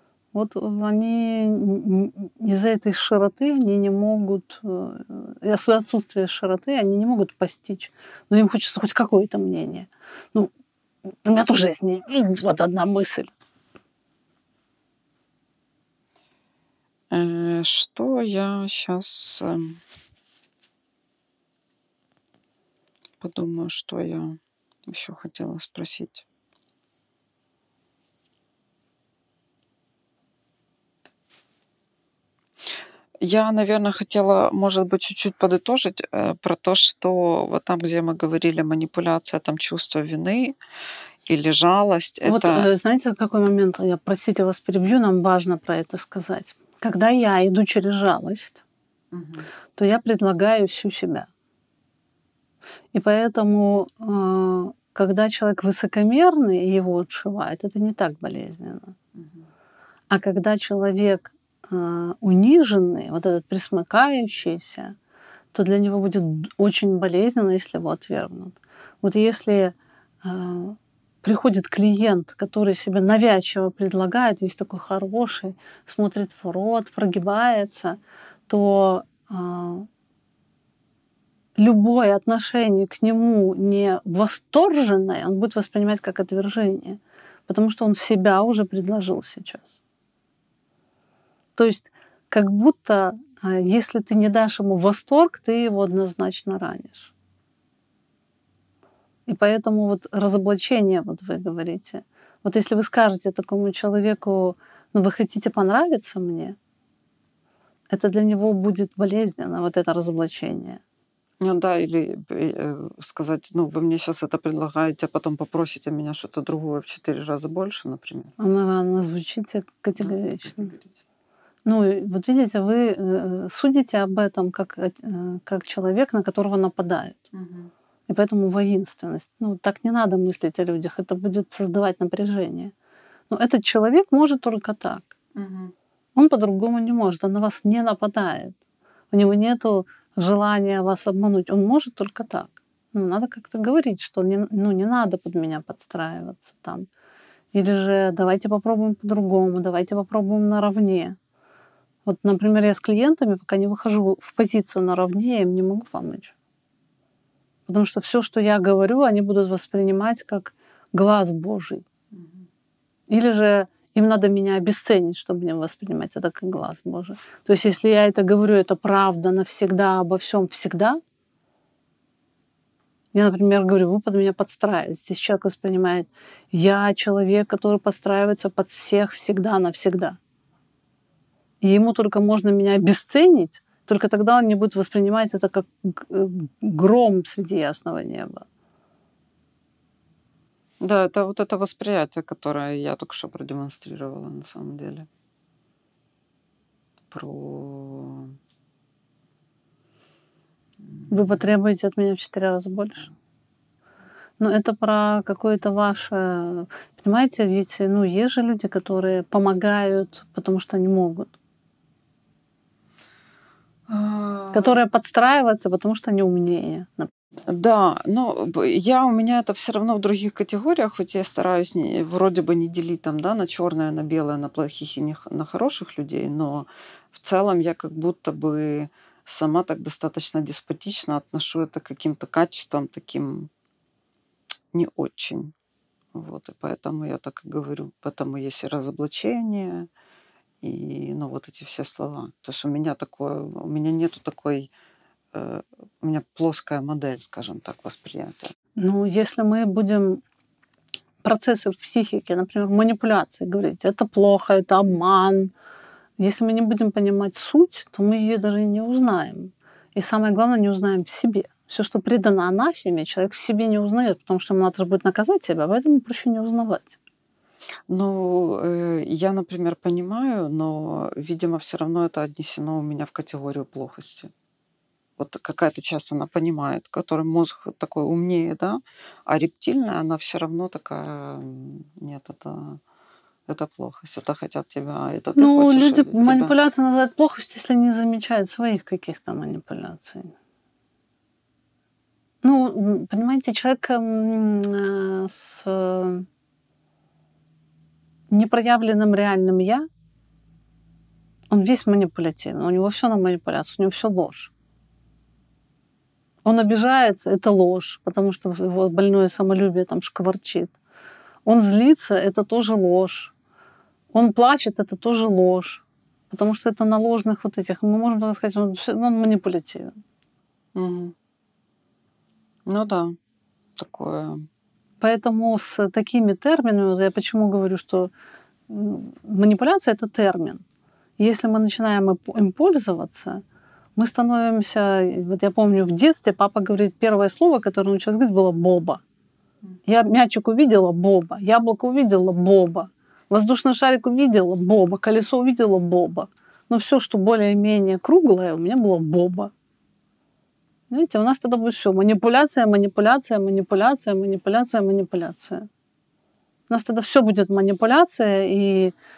Вот они из-за этой широты они не могут, э, из-за отсутствия широты они не могут постичь. Но им хочется хоть какое-то мнение. Ну, у меня тоже есть не, вот одна мысль. Э, что я сейчас эм, подумаю, что я еще хотела спросить. Я, наверное, хотела, может быть, чуть-чуть подытожить э, про то, что вот там, где мы говорили манипуляция, там чувство вины или жалость. Вот это... э, знаете, какой момент? Я, простите, вас перебью, нам важно про это сказать. Когда я иду через жалость, угу. то я предлагаю всю себя. И поэтому, э, когда человек высокомерный и его отшивает, это не так болезненно. Угу. А когда человек униженный, вот этот присмыкающийся, то для него будет очень болезненно, если его отвергнут. Вот если э, приходит клиент, который себя навязчиво предлагает, весь такой хороший, смотрит в рот, прогибается, то э, любое отношение к нему не восторженное, он будет воспринимать как отвержение, потому что он себя уже предложил сейчас. То есть как будто, а, если ты не дашь ему восторг, ты его однозначно ранишь. И поэтому вот разоблачение, вот вы говорите, вот если вы скажете такому человеку, ну вы хотите понравиться мне, это для него будет болезненно, вот это разоблачение. Ну да, или э, сказать, ну вы мне сейчас это предлагаете, а потом попросите меня что-то другое в четыре раза больше, например. Она, она звучит категорично. категорично. Ну, вот видите, вы э, судите об этом как, э, как человек, на которого нападают. Угу. И поэтому воинственность. Ну, так не надо мыслить о людях, это будет создавать напряжение. Но этот человек может только так. Угу. Он по-другому не может, он на вас не нападает. У него нет желания вас обмануть, он может только так. Ну, надо как-то говорить, что не, ну, не надо под меня подстраиваться там. Или же давайте попробуем по-другому, давайте попробуем наравне. Вот, например, я с клиентами, пока не выхожу в позицию наравне, я им не могу помочь. Потому что все, что я говорю, они будут воспринимать как глаз Божий. Или же им надо меня обесценить, чтобы не воспринимать это как глаз Божий. То есть, если я это говорю, это правда навсегда, обо всем всегда, я, например, говорю, вы под меня подстраиваетесь. Здесь человек воспринимает, я человек, который подстраивается под всех всегда, навсегда и ему только можно меня обесценить, только тогда он не будет воспринимать это как э, гром среди ясного неба. Да, это вот это восприятие, которое я только что продемонстрировала на самом деле. Про... Вы потребуете от меня в четыре раза больше? Но это про какое-то ваше... Понимаете, ведь ну, есть же люди, которые помогают, потому что они могут. А. которые подстраиваются, потому что они умнее. Да, но я у меня это все равно в других категориях, хоть я стараюсь не, вроде бы не делить там, да, на черное, на белое, на плохих и не, на хороших людей, но в целом я как будто бы сама так достаточно деспотично отношу это к каким-то качествам таким не очень. Вот, и поэтому я так и говорю, поэтому есть и разоблачение, и, ну, вот эти все слова. То есть у меня такое, у меня нету такой, э, у меня плоская модель, скажем так, восприятия. Ну, если мы будем процессы в психике, например, манипуляции говорить, это плохо, это обман, если мы не будем понимать суть, то мы ее даже не узнаем. И самое главное, не узнаем в себе. Все, что придано анафеме, человек в себе не узнает, потому что ему надо же будет наказать себя, поэтому проще не узнавать. Ну, э, я, например, понимаю, но, видимо, все равно это отнесено у меня в категорию плохости. Вот какая-то часть она понимает, который мозг такой умнее, да, а рептильная, она все равно такая, нет, это это плохость, это хотят тебя, это Ну, хочешь, люди тебя. манипуляции называют плохостью, если не замечают своих каких-то манипуляций. Ну, понимаете, человек м, э, с непроявленным реальным я, он весь манипулятивный, у него все на манипуляцию, у него все ложь. Он обижается, это ложь, потому что его больное самолюбие там шкварчит. Он злится, это тоже ложь. Он плачет, это тоже ложь. Потому что это на ложных вот этих, мы можем так сказать, он, он манипулятивен. Мгм. Ну да, такое. Поэтому с такими терминами, я почему говорю, что манипуляция это термин. Если мы начинаем им пользоваться, мы становимся, вот я помню в детстве папа говорит, первое слово, которое он сейчас говорит, было «боба». Я мячик увидела – боба, яблоко увидела – боба, воздушный шарик увидела – боба, колесо увидела – боба. Но все, что более-менее круглое, у меня было боба. Знаете, у нас тогда будет все. Манипуляция, манипуляция, манипуляция, манипуляция, манипуляция. У нас тогда все будет манипуляция, и